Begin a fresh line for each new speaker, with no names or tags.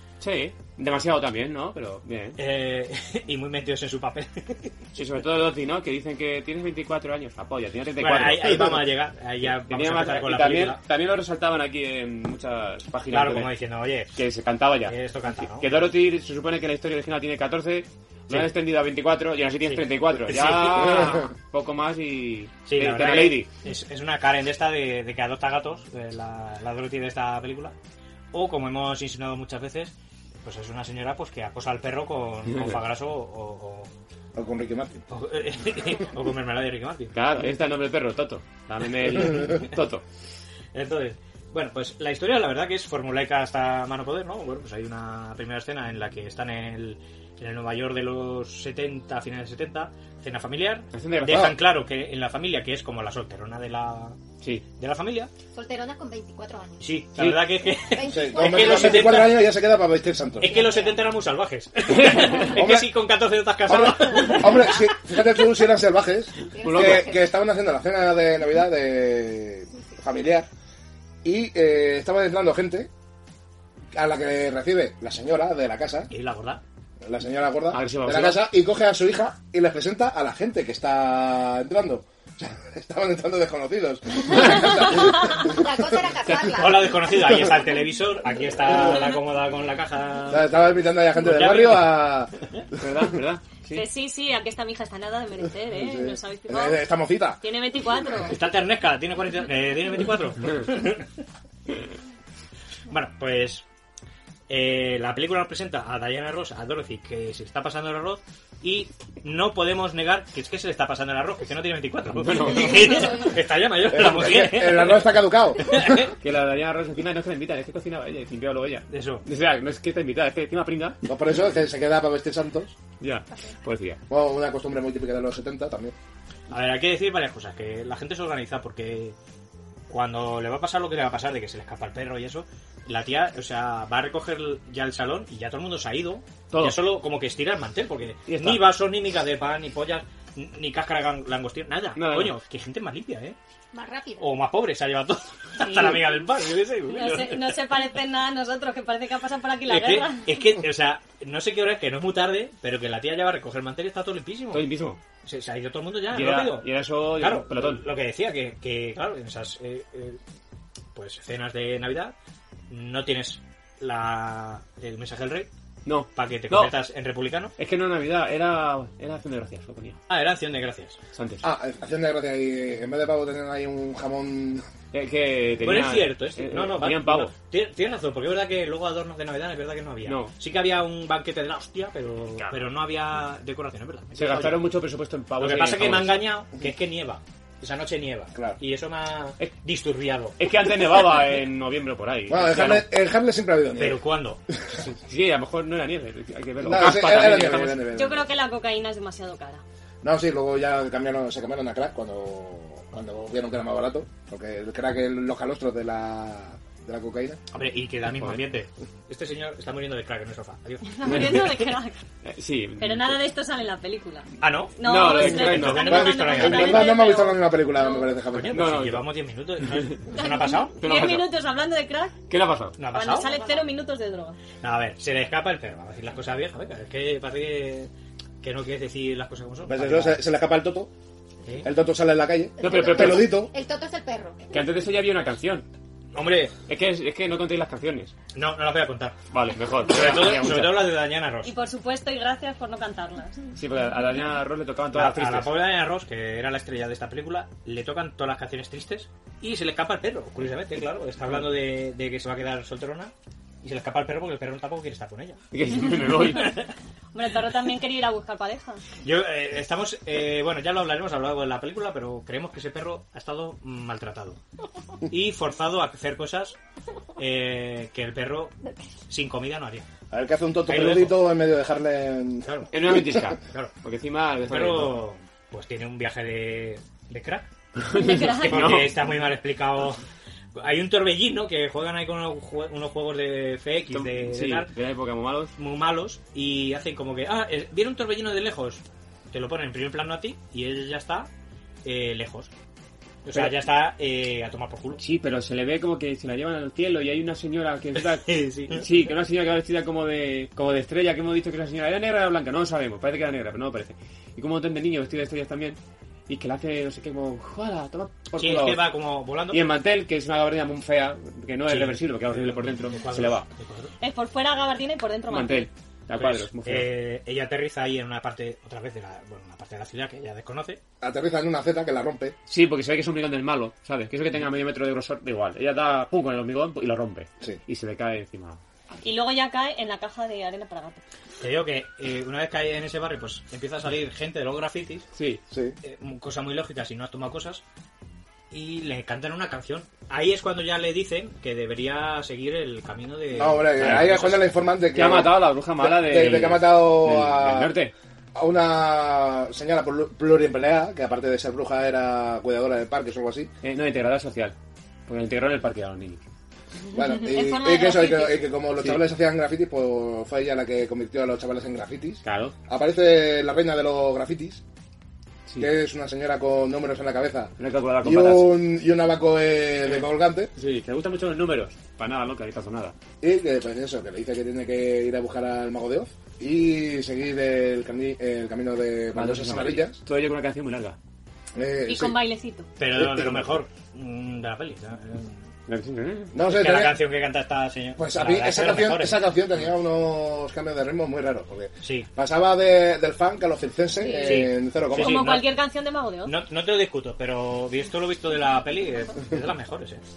Sí, demasiado también, ¿no? Pero bien.
Eh, y muy metidos en su papel.
Sí, sobre todo Lottie, ¿no? Que dicen que tienes 24 años. Apoya, tiene 34.
Bueno, ahí, ahí vamos a llegar. Ahí ya vamos
Tenía
a
más-
empezar con
y
la
también,
película.
también lo resaltaban aquí en muchas páginas.
Claro,
que-
como diciendo, oye,
que se cantaba ya.
esto canta, ¿no?
Que Dorothy se supone que la historia original tiene 14,
Sí.
lo han extendido a 24 y ahora sí tienes
Sí.
34. Ya poco más y...
Sí,
Te-
la
Tena
verdad
Lady.
que Es, es una Karen de esta de, de que adopta gatos, de la, la Dorothy de esta película. O, como hemos insinuado muchas veces, pues es una señora pues que acosa al perro con, con fagraso o, o,
O con Ricky Martin.
o- o con mermelada de Ricky Martin.
Claro, ahí está el nombre del perro, Toto. También el Toto.
Entonces, bueno, pues la historia la verdad que es formulaica hasta mano poder, ¿no? Bueno, pues hay una primera escena en la que están en el, en el Nueva York de los 70, finales de 70, cena familiar.
Hacen de
Dejan claro que en la familia, que es como la solterona de la,
Sí.
de la familia,
Solterona con 24 años.
sí, la
Sí.
verdad que es que...
24
Sí, con
Es que los
24
70
años ya se queda para vestir santos.
Es que los 70 eran muy salvajes. es que si con 14 no estás casado.
Hombre, hombre, sí, fíjate tú si eran salvajes,
Eran
que,
salvajes.
que estaban haciendo la cena de Navidad de familiar y eh, estaban entrando gente a la que recibe la señora de la casa,
Y la gorda.
la señora gorda
Agresiva,
de la
agresiva.
casa, y coge a su hija y les presenta a la gente que está entrando. O sea, estaban entrando desconocidos.
La cosa era casarla.
Hola desconocida, aquí está el televisor, aquí está la cómoda con la caja.
O sea, estaba invitando a la
Pues
gente del barrio a...
¿Verdad? ¿Verdad? Sí.
Que sí, sí, aquí esta mija está nada de merecer, ¿eh? Nos habéis picado.
Esta mocita.
Tiene 24.
Está ternesca, tiene, 40, eh, tiene 24. bueno, pues eh, la película nos presenta a Diana Ross, a Dorothy, que se está pasando el arroz y no podemos negar que es que se le está pasando el arroz, que es que no tiene 24. está ya mayor, ¿eh? la mujer.
Eh, El arroz está caducado.
Que la Diana Ross encima no es que la invitan, es que cocinaba ella y limpiaba luego ella.
Eso.
O sea, no es que te invitada, es que encima pringa.
Pues por eso es que se queda para vestir santos.
Ya, pues ya.
Bueno, una costumbre muy típica de los 70 también.
A ver, hay que decir varias cosas. Que la gente se organiza porque cuando le va a pasar lo que le va a pasar, de que se le escapa el perro y eso, la tía, o sea, va a recoger ya el salón y ya todo el mundo se ha ido.
Todo.
Ya solo como que estira el mantel, porque
Y está.
ni vasos, ni migas de pan, ni pollas, ni- ni cáscara de lang- langostino, nada.
Nada,
Coño,
no.
que gente más limpia, ¿eh?
Más rápido.
O más pobre, se ha llevado todo. Hasta la amiga del pan, yo qué sé.
No se, no se parece nada a nosotros, que parece que ha pasado por aquí la
Es
guerra.
que, es que, o sea, no sé qué hora es, que no es muy tarde, pero que la tía ya va a recoger el mantel y está todo limpísimo.
Todo mismo.
Se, se ha ido todo el mundo ya,
Y era,
Ah, rápido.
y era eso,
Claro,
claro, pelotón.
Lo que decía, que, que, claro, en esas eh, eh, pues cenas de Navidad no tienes la, el mensaje del rey
No.
para que te
No.
conviertas en republicano.
Es que no era Navidad, era, era acción de gracias, lo ponía.
Ah, era acción de gracias.
Antes.
Ah, acción de gracia. Y en vez de pavo tenían ahí un jamón.
Eh, que tenía,
bueno, es cierto, es-
eh,
no, no,
tenían
va-
pavo.
no, tie- tienes razón, porque es verdad que luego adornos de Navidad es verdad que no había.
No.
Sí que había un banquete de la hostia, pero,
Claro.
pero no había decoración, es verdad. Me he
Se
quedado
gastaron
yo.
mucho presupuesto en pavos.
Lo que
y
pasa es que me ha
jamones.
engañado, que es que nieva. Esa noche nieva.
Claro.
Y eso me ha
Es-
disturbiado.
Es que antes nevaba en noviembre o por ahí.
Bueno, el
Ya
Hamlet, el Hamlet siempre ha habido nieve.
Pero ¿cuándo?
Sí, a lo mejor no era nieve, hay que verlo.
No, sí,
Caspa
era
también,
nieve,
digamos.
era nieve.
Yo creo que la cocaína es demasiado cara.
No, sí, luego ya cambiaron, se cambiaron a crack cuando, cuando vieron que era más barato. Porque el crack es los calostros de la, de la cocaína.
Hombre, y que da mismo
Joder.
ambiente. Este señor está muriendo de crack en el sofá. Adiós.
Está muriendo de crack.
Eh, Sí.
Pero nada de esto sale en la película.
Ah, no.
No,
No, lo de
es-
crack
es-
no.
están
No
tomando
he visto nada.
En
cocaína,
verdad no me ha gustado
pero-
ninguna película, me parece Hamlet.
Coño,
No, pues,
pero
no,
si
no.
llevamos 10 minutos. ¿No, ¿Eso no ha pasado?
¿Qué no ha
10
pasado?
minutos hablando de crack
¿Qué le ha pasado?
¿No ha
cuando
pasado?
sale 0 minutos de droga.
No, a ver, se le escapa el perro. Vamos a decir las cosas viejas. Venga, es que parece que, que no quieres decir las cosas como son.
Pues
Vale,
eso,
va.
se, se le escapa el toto.
¿Eh?
El toto sale en la calle.
No, pero, pero, pero-
Peludito.
El toto es el perro.
que antes de eso ya había una canción.
Hombre,
Es que, es que no contéis las canciones.
no, no las voy a contar.
Vale, mejor.
Sobre
Había
todo,
muchas.
sobre todo las de Dayana
Y
Ross.
por supuesto, y gracias por no cantarlas.
Sí, porque a Daniela Ross le tocaban
La-
todas
a la
las tristes.
pobre Dayana Ross, que era la estrella de esta película, le tocan todas las canciones tristes y se le escapa el perro. Curiosamente, claro, está hablando de, de que se va a quedar solterona y se le escapa el perro porque el perro tampoco quiere estar con ella.
Que me voy.
Hombre, el perro también quería ir a buscar pareja.
Yo, eh, estamos, eh, bueno, ya lo hablaremos a lo largo de la película, pero creemos que ese perro ha estado maltratado y forzado a hacer cosas eh, que el perro sin comida no haría.
A ver qué hace un toto
Ahí lo dejo.
peludito en medio de Harlem.
Claro,
En una ventisca.
Claro.
Porque encima...
el perro pues tiene un viaje de, de crack,
De crack.
porque
No.
está muy mal explicado. Hay un torbellino que juegan ahí con unos jue- unos juegos de FX, de, de
sí,
tal,
de la época muy malos.
muy malos y hacen como que, ah, eh, viene un torbellino de lejos, te lo ponen en primer plano a ti y él ya está eh, lejos. O sea, ya está eh, a tomar por culo.
Sí, pero se le ve como que se la llevan al cielo y hay una señora que está...
sí.
Sí, que una señora que va vestida como de, como de estrella, que hemos dicho que esa señora era negra o era blanca, no lo sabemos, parece que era negra, pero no lo parece. Y como un montón de niños vestidos de estrellas también, y que la hace, no sé qué, como, ¡Jala, toma por
Sí,
culo".
es que va como volando.
Y el mantel, que es una gabardina muy fea, que no es
Sí.
reversible, que es horrible por dentro, se le va.
Es por fuera gabardina y por dentro
Mantel, a cuadros, muy feo.
Pues, Eh, ella aterriza ahí en una parte, otra vez, de la, bueno, una parte de la ciudad que ella desconoce.
Aterriza en una Z que la rompe.
Sí, porque se ve que es un hormigón del malo, ¿sabes? Que eso que tenga medio metro de grosor, da igual. Ella da pum con el hormigón y lo rompe.
Sí.
Y se le cae encima.
Y luego ya cae en la caja de arena para gato.
Te digo que eh, una vez que hay en ese barrio, pues empieza a salir gente de los grafitis,
Sí.
Sí.
eh, cosa muy lógica si no has tomado cosas, y le cantan una canción. Ahí es cuando ya le dicen que debería seguir el camino de.
Ah, hombre,
Claro,
ahí es
cosas.
cuando le informan de que...
Que ha matado a la bruja mala
de-
de...
de- de que ha matado
del-
a-
del norte.
a una señora plu- pluriempleada, que aparte de ser bruja era cuidadora de parques o algo así.
Eh, no, integrada social. Porque la integró en el parque a los niños.
Bueno, y,
En forma de
y que eso, y que,
grafitis.
y que como los
Sí.
chavales hacían grafitis, pues fue ella la que convirtió a los chavales en grafitis.
Claro.
Aparece la reina de los grafitis,
Sí.
que es una señora con números en la cabeza
Una calculadora con
y
patas.
un, y un abaco eh, de colgante.
Sí, que le gustan mucho los números. Para nada loca, ni nada.
Y que, pues eso, que le dice que tiene que ir a buscar al mago de Oz y seguir el, cami- el camino de baldosas amarillas.
Todo ello con una canción muy larga.
Eh,
Y
sí.
con bailecito.
Pero de lo mejor mm, de la peli. ¿no?
No sé,
Es que la
tenía-
canción que canta esta señora.
Pues
la
a mí
verdad es
esa
de lo
canción,
mejor, ¿eh?
esa canción tenía unos cambios de ritmo muy raros, porque
Sí.
pasaba de- del funk a los circense
Sí.
en 0,
Sí,
Como
no.
cualquier canción de Mago de Oz.
No, no te lo discuto, pero visto lo visto de la peli, es, es de las mejores, ¿eh?